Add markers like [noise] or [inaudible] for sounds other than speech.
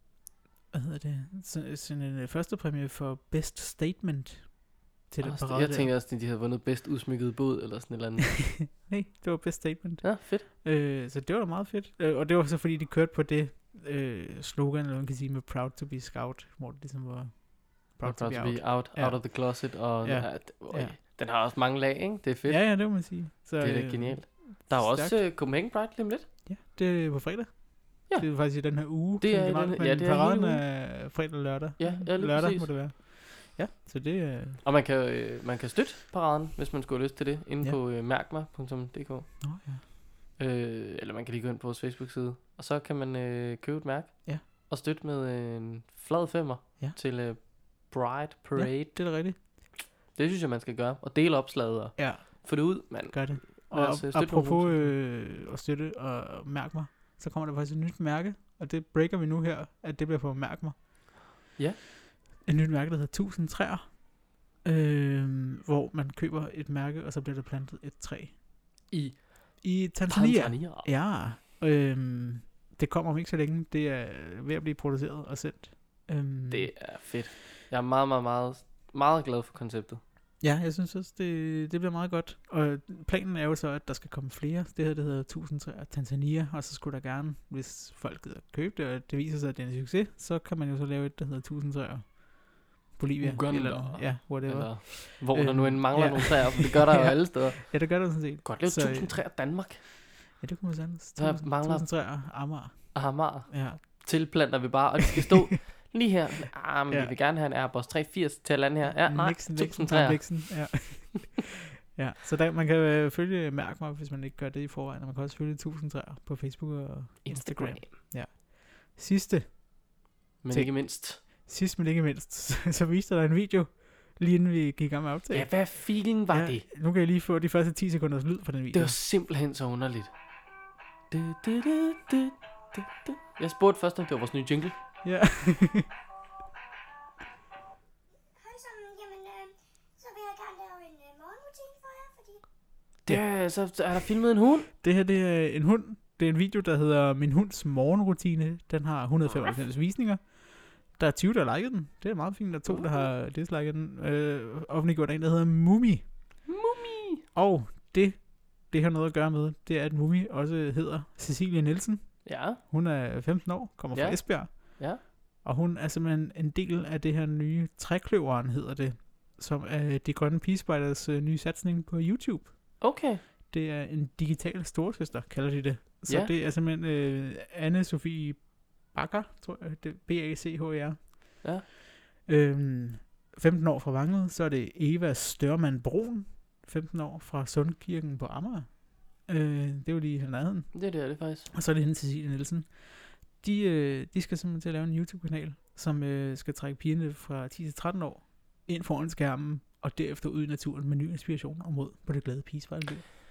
hvad hedder det? Så- Sådan en øh, første præmie for Best Statement til den Også, parade. jeg der. tænkte også, at de havde vundet bedst udsmykket båd eller sådan et eller [laughs] andet. Nej, det var Best Statement. Ja, fedt. Øh, så det var da meget fedt. Øh, og det var så fordi, de kørte på det øh, slogan, eller hvad man kan sige, med Proud to be Scout, hvor det ligesom var Proud, proud to be out, Ja. ja. out of the closet. Og Ja. ja. Ja, d- Ja. ja. Den har også mange lag, ikke? Det er fedt. Ja, Ja, ja, det må man sige. Så, det er da øh, genialt. Der er jo stærkt. også uh, Copenhagen Pride lige om lidt. Ja, det er på fredag. Ja. Det er faktisk i den her uge. Det sådan er i generelt, den- men ja, det er i paraden hele ugen. er fredag og lørdag. Ja, ja, lige lørdag præcis. må det være. Ja, så det er... Og man kan, øh, man kan støtte paraden, hvis man skulle have lyst til det, inde Ja. ja. på øh, mærkmig.dk. Nå, ja. Øh, eller man kan lige gå ind på vores Facebook-side. Og så kan man øh, købe et mærke. Ja. Og støtte med øh, en flad femmer Ja. til øh, Pride Parade. Ja. Det er da rigtigt. Det synes jeg, man skal gøre. Og dele opslaget og Ja, få det ud, mand. gør det. Og os, øh, altså, støtte nogle apropos roser. øh, at støtte og mærk mig, så kommer der faktisk et nyt mærke, og det breaker vi nu her, at det bliver på mærk mig. Ja. Et nyt mærke, der hedder 1000 træer, øh, hvor man køber et mærke, og så bliver der plantet et træ. I I Tanzania. Mm. Tanzania. Tanzania. Ja, øhm, det kommer om ikke så længe. Det er ved at blive produceret og sendt. Øhm, Det er fedt. Jeg er meget, meget, meget, meget glad for konceptet. Ja, jeg synes også, det, det bliver meget godt. Og planen er jo så, at der skal komme flere. Det her det hedder 1000 træer Tanzania, og så skulle der gerne, hvis folk gider købe det, og det viser sig, at det er en succes, så kan man jo så lave et, der hedder 1000 træer Bolivia. Uganda. Eller, noget. ja, whatever. Eller. Eller, hvor der Øhm, nu end mangler ja. ja. nogle træer, for det gør der jo [laughs] Ja. alle steder. Ja, det gør det sådan set. Godt lave Så, øh, 1000 træer Danmark. Ja, det kunne man sagtens. Der 1000, mangler- 1000 træer Amager. Og Amager Ja, tilplanter vi bare, og de [laughs] skal stå lige her. Ah, men Ja. ja. vi vil gerne have en Airbus 380 til at lande her. Ja, nej, Nixon, 1000 Nixon, træer. Tom Nixon. Ja. [laughs] ja, så der, man kan øh, følge Mærk mig, hvis man ikke gør det i forvejen, og man kan også følge 1000 træer på Facebook og Instagram. Instagram. Instagram. Sidste, Men Til- ikke mindst. sidst men ikke mindst, [laughs] så- så viste der en video, lige inden vi gik i gang med optaget. Ja, hvad filen var ja. det? Nu kan jeg lige få de første 10 sekunders lyd fra den video. Det var simpelthen så underligt. Du, du, du, du, du, du. Jeg spurgte først, om det var vores nye jingle. Ja. [laughs] Hej sammen, jamen øh, så vil jeg gerne lave en øh, morgenrutine for jer, fordi Det, er- så, så er der filmet en hund. det her, det er en hund. Det er en video, der hedder Min hunds morgenrutine. Den har 195 visninger. Der er 20, der har liket den. Det er meget fint. Der er to, der har disliket den. Øh, offentliggjort er en, der hedder Mumi. Mumi. Og det, det har noget at gøre med, det er, at Mumi også hedder Cecilie Nielsen. Ja, Hun er 15 år, kommer fra Ja. Esbjerg. Ja. Og hun er simpelthen en del af det her nye trækløveren, hedder det, som er De Grønne Pigespejderes øh, nye satsning på YouTube. okay. Det er en digital storsøster, kalder de det. Så Ja. det er simpelthen øh, anne Sofie Bakker, tror jeg, det B-A-C-H-R. Ja. E Øhm, 15 år fra Vanget, så er det Eva Størman Brun, 15 år fra Sundkirken på Amager. Øh, det er jo lige i nærheden. Det er det, er det faktisk. Og så er det hende Cecilie Nielsen. De, øh, de skal simpelthen til at lave en YouTube-kanal, som øh, skal trække pigerne fra 10 til 13 år ind foran skærmen, og derefter ud i naturen med ny inspiration og mod på det glade pigespejleliv.